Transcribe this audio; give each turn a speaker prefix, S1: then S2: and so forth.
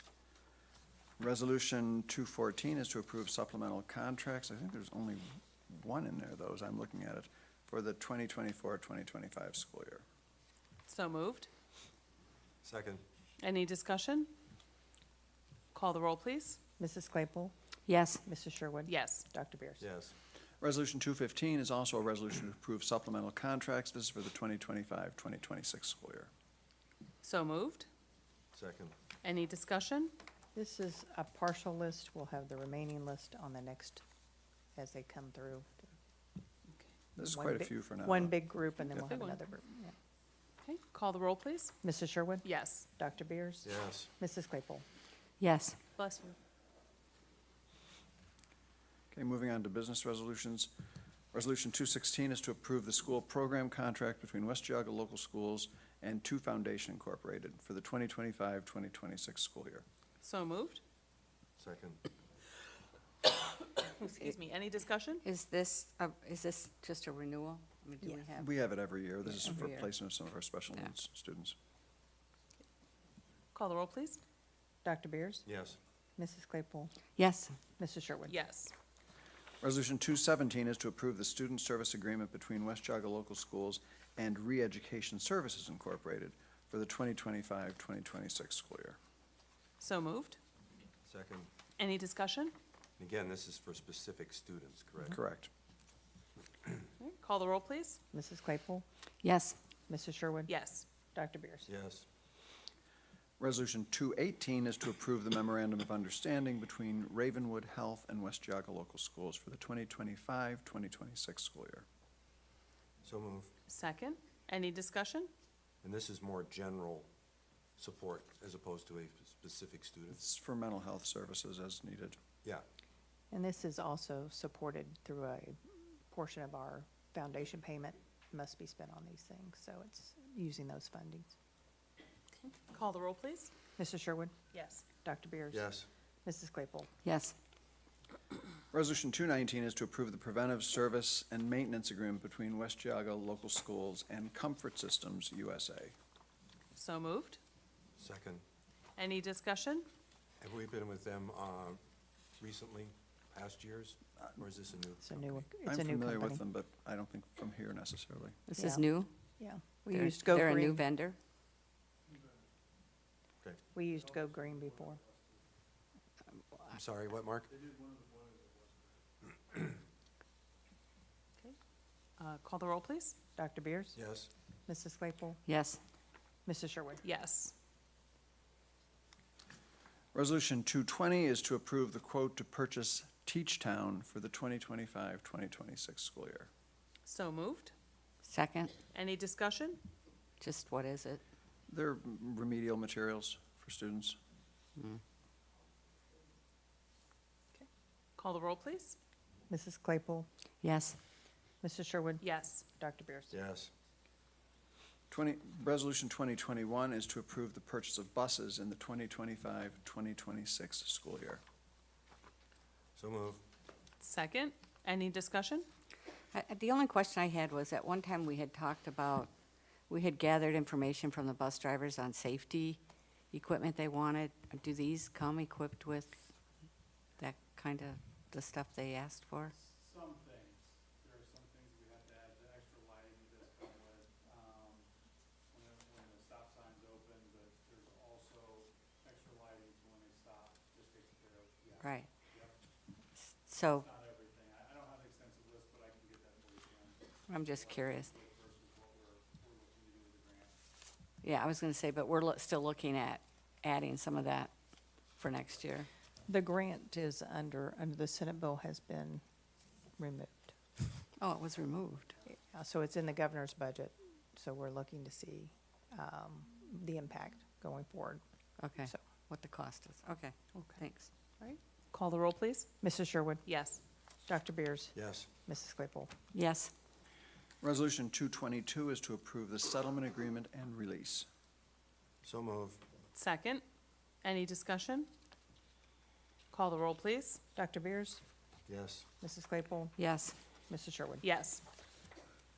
S1: Resolution 214 is to approve supplemental contracts. I think there's only one in there, though, as I'm looking at it, for the 2024-2025 school year.
S2: So moved.
S3: Second.
S2: Any discussion? Call the roll, please.
S4: Mrs. Claypool,
S5: Yes.
S4: Mrs. Sherwood.
S2: Yes.
S4: Dr. Beers.
S3: Yes.
S1: Resolution 215 is also a resolution to approve supplemental contracts. This is for the 2025-2026 school year.
S2: So moved.
S3: Second.
S2: Any discussion?
S4: This is a partial list. We'll have the remaining list on the next, as they come through.
S1: There's
S4: One
S1: quite a
S4: big-
S1: few for now.
S4: One big group, and then we'll
S2: Big
S4: have
S2: one.
S4: another group. Yeah.
S2: Okay, call the roll, please.
S4: Mrs. Sherwood,
S2: Yes.
S4: Dr. Beers.
S3: Yes.
S4: Mrs. Claypool.
S5: Yes.
S2: Bless you.
S1: Okay, moving on to business resolutions. Resolution 216 is to approve the school program contract between West Geauga Local Schools and Two Foundation Incorporated for the 2025-2026 school year.
S2: So moved.
S3: Second.
S2: Excuse me. Any discussion?
S5: Is this, a- is this just a renewal? I mean, do we have?
S1: We have it every year. This is for
S5: Every year.
S1: placement of some of our special
S5: Yeah.
S1: needs students.
S2: Call the roll, please.
S4: Dr. Beers.
S3: Yes.
S4: Mrs. Claypool,
S5: Yes.
S4: Mrs. Sherwood.
S2: Yes.
S1: Resolution 217 is to approve the student service agreement between West Jaga Local Schools and Reeducation Services Incorporated for the 2025-2026 school year.
S2: So moved.
S3: Second.
S2: Any discussion?
S3: And again, this is for specific students,
S5: Mm-hmm.
S3: correct?
S1: Correct.
S2: Okay, Call the roll, please.
S4: Mrs. Claypool,
S5: Yes.
S4: Mrs. Sherwood.
S2: Yes.
S4: Dr. Beers.
S3: Yes.
S1: Resolution 218 is to approve the memorandum of understanding between Ravenwood Health and West Jaga Local Schools for the 2025-2026 school year.
S3: So move.
S2: Second. Any discussion?
S3: And this is more general support as opposed to a specific student?
S1: It's for mental health services as needed.
S3: Yeah.
S4: And this is also supported through a portion of our foundation payment must be spent on these things, so it's using those fundings.
S2: Call the roll, please.
S4: Mrs. Sherwood,
S2: Yes.
S4: Dr. Beers.
S3: Yes.
S4: Mrs. Claypool,
S5: Yes.
S1: Resolution 219 is to approve the preventive service and maintenance agreement between West Jaga Local Schools and Comfort Systems USA.
S2: So moved.
S3: Second.
S2: Any discussion?
S3: Have we been with them uh, recently, past years, or is this a new?
S4: it's a new,
S1: I'm
S4: it's a new
S1: familiar with
S4: company.
S1: them, but I don't think from here necessarily.
S5: This is
S4: Yeah.
S5: new?
S4: Yeah, we
S5: They're-
S4: used Go
S5: They're a new
S4: Green,
S5: vendor?
S4: we used Go Green before.
S3: I'm sorry, what, Mark?
S2: Uh, Call the roll, please.
S4: Dr. Beers.
S3: Yes.
S4: Mrs. Claypool,
S5: Yes.
S4: Mrs. Sherwood.
S2: Yes.
S1: Resolution 220 is to approve the quote to purchase Teach Town for the 2025-2026 school year.
S2: So moved.
S5: Second,
S2: Any discussion?
S5: just what is it?
S1: They're remedial materials for students.
S2: Call the roll, please.
S4: Mrs. Claypool,
S5: Yes.
S4: Mrs. Sherwood,
S2: Yes.
S4: Dr. Beers.
S3: Yes.
S1: 20, Resolution 2021 is to approve the purchase of buses in the 2025-2026 school year.
S3: So move.
S2: Second. Any discussion?
S5: I- I- The only question I had was, at one time, we had talked about, we had gathered information from the bus drivers on safety equipment they wanted. Do these come equipped with that kind of, the stuff they asked for?
S6: some things, there are some things we have to add, the extra lighting that does come with, um, when the, when the stop sign's open, but there's also extra lighting for when they stop, just takes care of, yeah.
S5: Right.
S6: Yep,
S5: So
S6: not everything, I, I don't have an extensive list, but I can get that for you, Jan.
S5: I'm just curious.
S6: Versus what we're, we're looking to do with the grant.
S5: Yeah, I was going to say, but we're lo- still looking at adding some of that for next year.
S4: The grant is under, under the Senate bill has been removed.
S5: Oh, it was removed.
S4: Uh, So it's in the governor's budget, so we're looking to see um, the impact going forward.
S5: Okay,
S4: So-
S5: what the cost is. Okay, thanks.
S2: Call the roll, please.
S4: Mrs. Sherwood,
S2: Yes.
S4: Dr. Beers,
S3: Yes.
S4: Mrs. Claypool,
S5: Yes,
S1: Resolution 222 is to approve the settlement agreement and release.
S3: So move.
S2: Second. Any discussion? Call the roll, please.
S4: Dr. Beers,
S3: Yes.
S4: Mrs. Claypool,
S5: yes,
S4: Mrs. Sherwood.
S2: Yes.